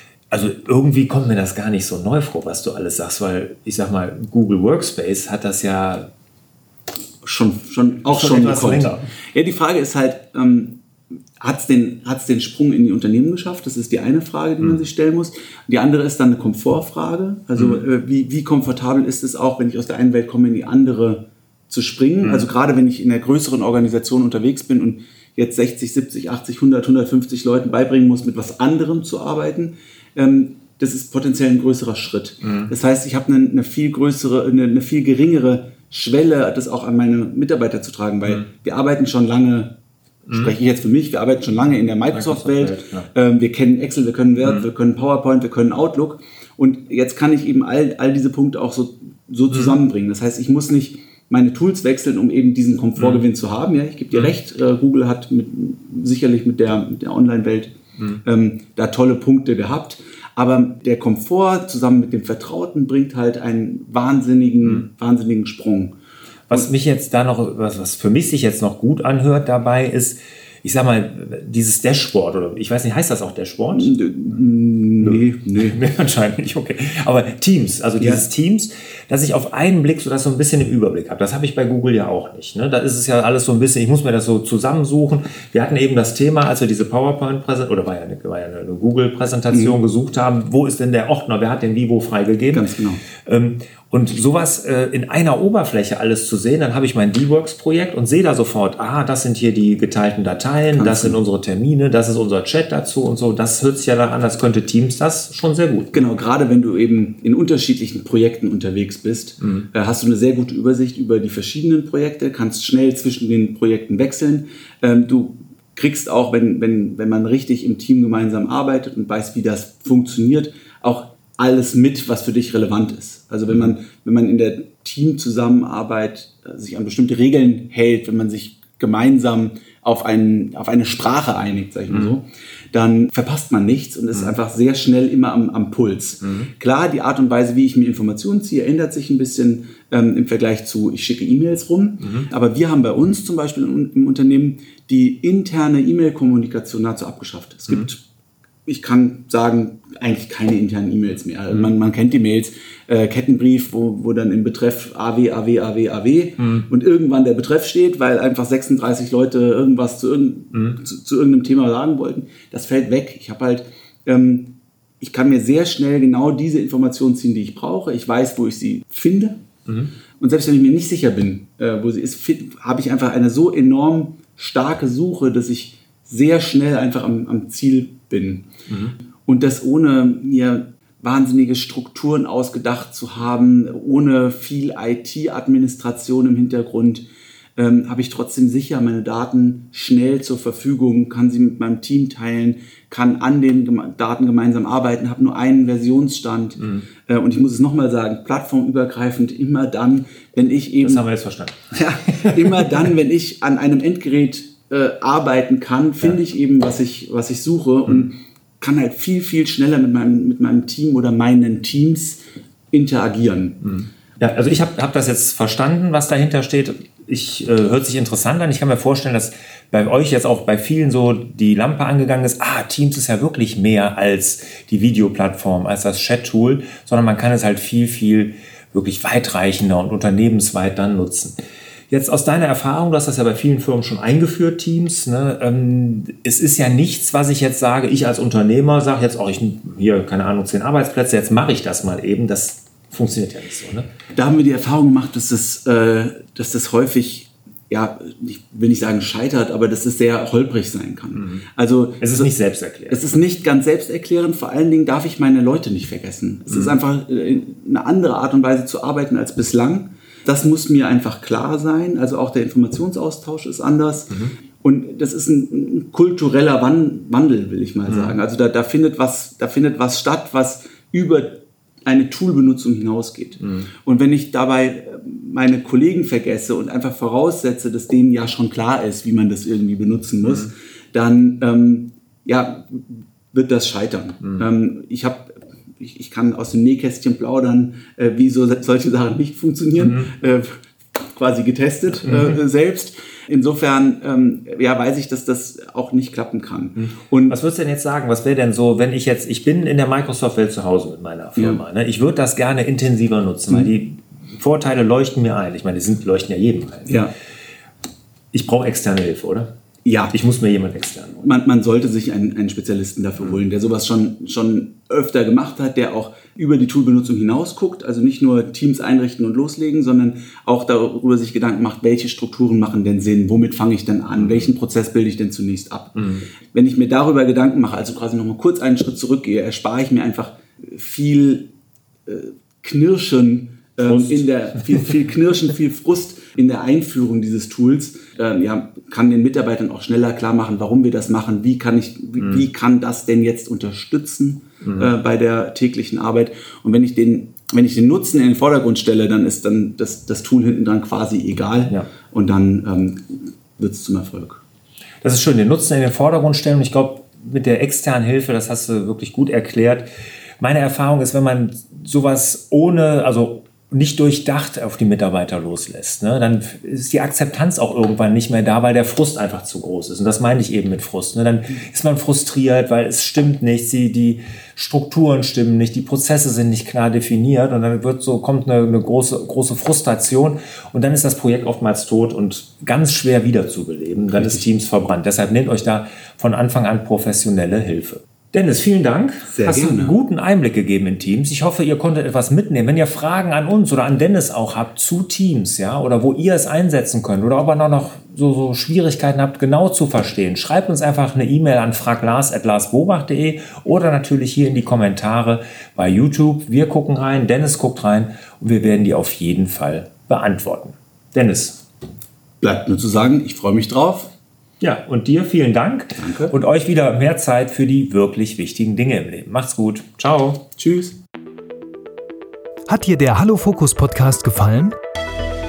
Also irgendwie kommt mir das gar nicht so neu vor, was du alles sagst, weil ich sag mal, Google Workspace hat das ja schon, schon auch schon, schon länger. Ja, die Frage ist halt, ähm, hat es den, hat's den Sprung in die Unternehmen geschafft? Das ist die eine Frage, die man mhm. sich stellen muss. Die andere ist dann eine Komfortfrage. Also mhm. äh, wie, wie komfortabel ist es auch, wenn ich aus der einen Welt komme, in die andere zu springen? Mhm. Also gerade wenn ich in einer größeren Organisation unterwegs bin und jetzt 60, 70, 80, 100, 150 Leuten beibringen muss, mit was anderem zu arbeiten, ähm, das ist potenziell ein größerer Schritt. Mhm. Das heißt, ich habe eine, eine viel größere, eine, eine, viel geringere Schwelle, das auch an meine Mitarbeiter zu tragen, weil mhm. wir arbeiten schon lange mhm. spreche ich jetzt für mich, wir arbeiten schon lange in der Microsoft-Welt. Microsoft ähm, wir kennen Excel, wir können Word, mhm. wir können PowerPoint, wir können Outlook. Und jetzt kann ich eben all, all diese Punkte auch so, so mhm. zusammenbringen. Das heißt, ich muss nicht meine Tools wechseln, um eben diesen Komfortgewinn mhm. zu haben. Ja, ich gebe dir mhm. recht, äh, Google hat mit, sicherlich mit der, mit der Online-Welt mhm. ähm, da tolle Punkte gehabt. Aber der Komfort zusammen mit dem Vertrauten bringt halt einen wahnsinnigen, mhm. wahnsinnigen Sprung. Was mich jetzt da noch, was, was für mich sich jetzt noch gut anhört dabei ist, ich sag mal, dieses Dashboard oder ich weiß nicht, heißt das auch Dashboard? Nee, nee. nee anscheinend nicht, okay. Aber Teams, also dieses ja. Teams, dass ich auf einen Blick so das so ein bisschen im Überblick habe. Das habe ich bei Google ja auch nicht. Ne? Da ist es ja alles so ein bisschen, ich muss mir das so zusammensuchen. Wir hatten eben das Thema, als wir diese PowerPoint-Präsentation, oder war ja eine, ja eine Google-Präsentation mhm. gesucht haben, wo ist denn der Ordner, wer hat den Vivo freigegeben? Ganz genau. Ähm, und sowas äh, in einer Oberfläche alles zu sehen, dann habe ich mein D-Works-Projekt und sehe da sofort, ah, das sind hier die geteilten Dateien, Kannst das sind unsere Termine, das ist unser Chat dazu und so. Das hört sich ja dann an, als könnte Teams das schon sehr gut. Genau, gerade wenn du eben in unterschiedlichen Projekten unterwegs bist, mhm. äh, hast du eine sehr gute Übersicht über die verschiedenen Projekte, kannst schnell zwischen den Projekten wechseln. Ähm, du kriegst auch, wenn, wenn, wenn man richtig im Team gemeinsam arbeitet und weiß, wie das funktioniert, auch alles mit, was für dich relevant ist. Also wenn man, wenn man in der Teamzusammenarbeit äh, sich an bestimmte Regeln hält, wenn man sich gemeinsam auf, einen, auf eine Sprache einigt, sag ich mal so, mhm. dann verpasst man nichts und ist mhm. einfach sehr schnell immer am, am Puls. Mhm. Klar, die Art und Weise, wie ich mir Informationen ziehe, ändert sich ein bisschen ähm, im Vergleich zu, ich schicke E-Mails rum. Mhm. Aber wir haben bei uns zum Beispiel im Unternehmen die interne E-Mail-Kommunikation dazu abgeschafft. Es gibt mhm ich kann sagen, eigentlich keine internen E-Mails mehr. Also man, man kennt die Mails, äh, Kettenbrief, wo, wo dann im Betreff AW, AW, AW, AW mhm. und irgendwann der Betreff steht, weil einfach 36 Leute irgendwas zu, irgend, mhm. zu, zu, irgendeinem Thema sagen wollten. Das fällt weg. Ich habe halt, ähm, ich kann mir sehr schnell genau diese Informationen ziehen, die ich brauche. Ich weiß, wo ich sie finde. Mhm. Und selbst wenn ich mir nicht sicher bin, äh, wo sie ist, habe ich einfach eine so enorm starke Suche, dass ich sehr schnell einfach am, am Ziel bin. Mhm. Und das ohne mir wahnsinnige Strukturen ausgedacht zu haben, ohne viel IT-Administration im Hintergrund, ähm, habe ich trotzdem sicher meine Daten schnell zur Verfügung, kann sie mit meinem Team teilen, kann an den Geme Daten gemeinsam arbeiten, habe nur einen Versionsstand. Mhm. Äh, und ich muss es nochmal sagen, plattformübergreifend immer dann, wenn ich eben... Das haben wir jetzt verstanden. Ja, immer dann, wenn ich an einem Endgerät äh, arbeiten kann, finde ja. ich eben, was ich, was ich suche mhm. und kann halt viel, viel schneller mit meinem, mit meinem Team oder meinen Teams interagieren. Mhm. Ja, also ich habe hab das jetzt verstanden, was dahinter steht. Ich äh, hört sich interessant an. Ich kann mir vorstellen, dass bei euch jetzt auch bei vielen so die Lampe angegangen ist. Ah, Teams ist ja wirklich mehr als die Videoplattform, als das Chat-Tool, sondern man kann es halt viel, viel wirklich weitreichender und unternehmensweit dann nutzen. Jetzt aus deiner Erfahrung, du hast das ja bei vielen Firmen schon eingeführt, Teams. Ne? Ähm, es ist ja nichts, was ich jetzt sage, ich als Unternehmer sage jetzt auch, ich hier, keine Ahnung, zehn Arbeitsplätze, jetzt mache ich das mal eben. Das funktioniert ja nicht so. Ne? Da haben wir die Erfahrung gemacht, dass das, äh, dass das häufig ja, ich will nicht sagen scheitert, aber dass es sehr holprig sein kann. Mhm. Also es ist nicht selbsterklärend. Es ist nicht ganz selbsterklärend. Vor allen Dingen darf ich meine Leute nicht vergessen. Es mhm. ist einfach äh, eine andere Art und Weise zu arbeiten als bislang. Das muss mir einfach klar sein. Also auch der Informationsaustausch ist anders. Mhm. Und das ist ein, kultureller Wandel, will ich mal mhm. sagen. Also da, da, findet was, da findet was statt, was über eine Toolbenutzung hinausgeht. Mhm. Und wenn ich dabei meine Kollegen vergesse und einfach voraussetze, dass denen ja schon klar ist, wie man das irgendwie benutzen muss, mhm. dann ähm, ja, wird das scheitern. Mhm. Ähm, ich habe ich, ich kann aus dem Nähkästchen plaudern, äh, wie so solche Sachen nicht funktionieren. Mhm. Äh, quasi getestet mhm. äh, selbst. Insofern ähm, ja, weiß ich, dass das auch nicht klappen kann. Mhm. Und was würdest du denn jetzt sagen? Was wäre denn so, wenn ich jetzt, ich bin in der Microsoft-Welt zu Hause mit meiner Firma. Ja. Ne? Ich würde das gerne intensiver nutzen, weil mhm. die Vorteile leuchten mir ein. Ich meine, die sind, leuchten ja jedem ein. Ja. Ich brauche externe Hilfe, oder? Ja. Ich muss mir jemanden extern holen. Man, man sollte sich einen, einen Spezialisten dafür mhm. holen, der sowas schon, schon öfter gemacht hat, der auch über die Toolbenutzung hinaus guckt, also nicht nur Teams einrichten und loslegen, sondern auch darüber sich Gedanken macht, welche Strukturen machen denn Sinn, womit fange ich denn an, mhm. welchen Prozess bilde ich denn zunächst ab. Mhm. Wenn ich mir darüber Gedanken mache, also quasi nochmal kurz einen Schritt zurückgehe, erspare ich mir einfach viel äh, Knirschen ähm, in der viel, viel Knirschen, viel Frust in der Einführung dieses Tools. Ähm, ja, kann den Mitarbeitern auch schneller klar machen, warum wir das machen, wie kann ich, wie, mhm. wie kann das denn jetzt unterstützen mhm. äh, bei der täglichen Arbeit. Und wenn ich den wenn ich den Nutzen in den Vordergrund stelle, dann ist dann das, das Tool hinten dran quasi egal Ja. und dann ähm, wird es zum Erfolg. Das ist schön, den Nutzen in den Vordergrund stellen. Und ich glaube, mit der externen Hilfe, das hast du wirklich gut erklärt. Meine Erfahrung ist, wenn man sowas ohne, also nicht durchdacht auf die Mitarbeiter loslässt, ne, dann ist die Akzeptanz auch irgendwann nicht mehr da, weil der Frust einfach zu groß ist. Und das meine ich eben mit Frust. Ne. Dann ist man frustriert, weil es stimmt nicht, die, die Strukturen stimmen nicht, die Prozesse sind nicht klar definiert und dann wird so, kommt eine, eine große, große Frustration und dann ist das Projekt oftmals tot und ganz schwer wiederzubeleben. Dann ist Teams verbrannt. Deshalb nehmt euch da von Anfang an professionelle Hilfe. Dennis, vielen Dank. Sehr Hast du gerne. einen guten Einblick gegeben in Teams. Ich hoffe, ihr konntet etwas mitnehmen. Wenn ihr Fragen an uns oder an Dennis auch habt zu Teams, ja, oder wo ihr es einsetzen könnt, oder ob ihr noch, noch so, so Schwierigkeiten habt, genau zu verstehen, schreibt uns einfach eine E-Mail an fraglars.larsbobach.de oder natürlich hier in die Kommentare bei YouTube. Wir gucken rein, Dennis guckt rein und wir werden die auf jeden Fall beantworten. Dennis, Bleibt nur zu sagen, ich freue mich drauf. Ja, und dir vielen Dank. Danke. Und euch wieder mehr Zeit für die wirklich wichtigen Dinge im Leben. Macht's gut. Ciao. Tschüss. Hat dir der Hallo Fokus Podcast gefallen?